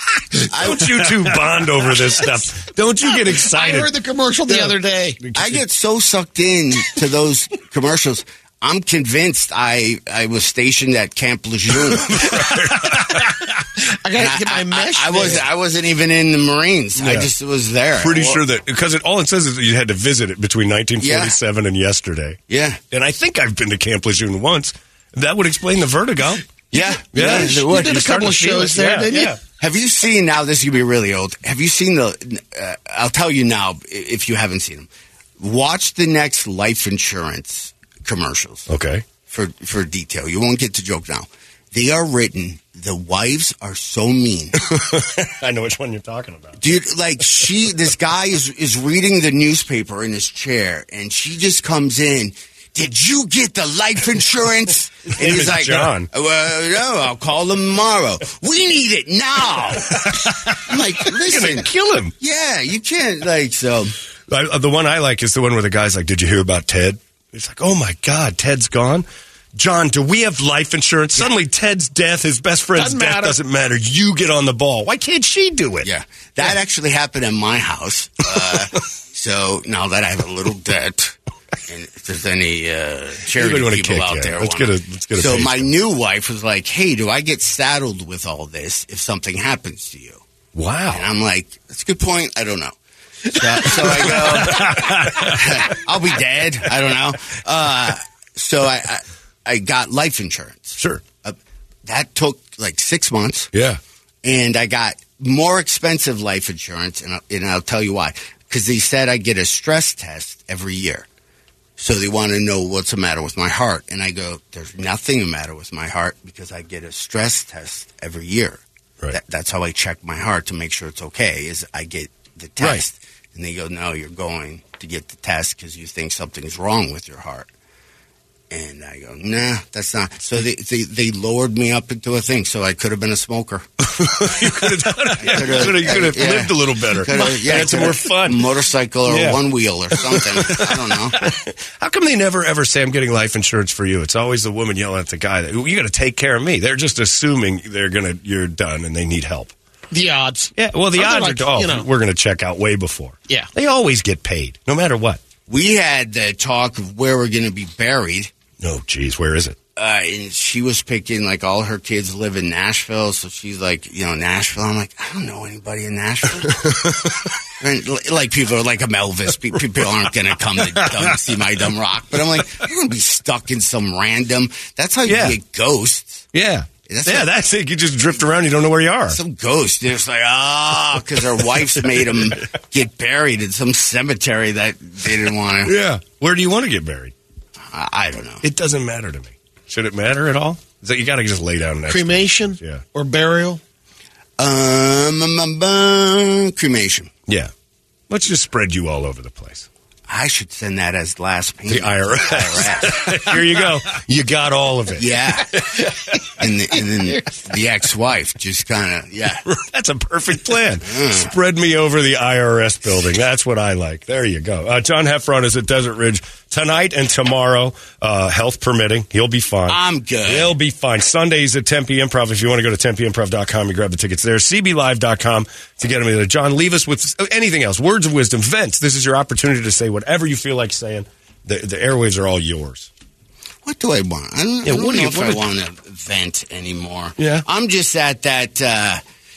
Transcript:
it. Don't you two bond over this stuff? Don't you get I excited? heard the commercial the other day. I get so sucked in to those commercials. I'm convinced I, I was stationed at Camp Lejeune. I gotta get my mesh. I was I wasn't even in the Marines. I Yeah. just was there. Pretty Well, sure that because it, all it says is that you had to visit it between 1947 and yesterday. Yeah, and I think I've been to Camp Lejeune once. That would explain the vertigo. Yeah, yeah. it would. You start to feel it. Yeah, yeah. Have you seen now? This is gonna be really old. Have you seen the? Uh, I'll tell you now i- if you haven't seen them. Watch the next life insurance commercials. Okay. For for detail, you won't get the joke now. They are written. The wives are so mean. I know which one you're talking about. Dude, like she, this guy is is reading the newspaper in his chair, and she just comes in. Did you get the life insurance? And Name is he's like, "Uh, John. Well, no, I'll call them tomorrow. We need it now. I'm like, listen, kill him. Yeah, you can't like so. I, uh, the one I like is the one where the guy's like, "Did you hear about Ted?" It's like, "Oh my God, Ted's gone." John, do we have life insurance? Suddenly, Ted's death, his best friend's Doesn't death, matter. doesn't matter. You get on the ball. Why can't she do it? Yeah, that actually happened in my house. Uh, so now that I have a little debt, and if there's any uh, charity Anybody wanna people kick, out yeah. there, Let's wanna- get a- let's get a so pay my new wife was like, "Hey, do I get saddled with all this if something happens to you?" Wow, and I'm like, "That's a good point. I don't know." So, so I go, "I'll be dead. I don't know." Uh, so I, I I got life insurance. Sure, uh, that took like six months Yeah. and I got more expensive life insurance, and, I, and I'll tell you why. Because they said I get a stress test every year. So they want to know what's the matter with my heart. And I go, there's nothing the matter with my heart because I get a stress test every year. Right. That, that's how I check my heart to make sure it's okay is I get the test. And they go, no, you're going to get the test because you think something's wrong with your heart. And I go, nah, that's not. So they, they, they lowered me up into a thing. So I could have been a smoker. Yeah, you could have, you could have Yeah. lived a little better. Could've- yeah, had some more could've- fun. Motorcycle or Yeah. one wheel or something. I don't know. How come they never ever say I'm getting life insurance for you? It's always the woman yelling at the guy that you got to take care of me. They're just assuming they're gonna you're done and they need help. the odds. Yeah, well, the Something odds like, are oh, you know. we're gonna check out way before. Yeah. They always get paid no matter what. We had the talk of where we're going to be buried. No, geez, where is it? Uh, and she was picking like all her kids live in Nashville, so she's like, you know, Nashville. I'm like, I don't know anybody in Nashville. and, l- like people are like, I'm Elvis. Pe- People aren't gonna come to dumb, see my dumb rock. But I'm like, you're gonna be stuck in some random. That's how you Yeah. get ghosts. Yeah. That's yeah, what- that's it. You just drift around. You don't know where you are. Some ghost. They're just like, ah, because their wives made them get buried in some cemetery that they didn't want to. yeah. Where do you want to get buried? I, I don't know. It doesn't matter to me. Should it matter at all? Is that you got to just lay down next. to it. Cremation Yeah. or burial? Um, um, um, um, cremation. Yeah. Let's just spread you all over the place. I should send that as last The payment. IRS. Here you go. You got all of it. yeah. And, the, and then the ex-wife just kind of, yeah. That's a perfect plan. Spread me over the IRS building. That's what I like. There you go. Uh, John Heffron is at Desert Ridge tonight and tomorrow, uh, health permitting. He'll be fine. I'm good. He'll be fine. Sundays at Tempe Improv. If you want to go to TempeImprov.com, you grab the tickets there. CBLive.com to get them there. John, leave us with anything else. Words of wisdom, vents. This is your opportunity to say whatever you feel like saying. The, the airwaves are all yours. What do I want? I don't, Yeah, I don't what do know you- if what I do- want to vent anymore. Yeah. I'm just at that uh,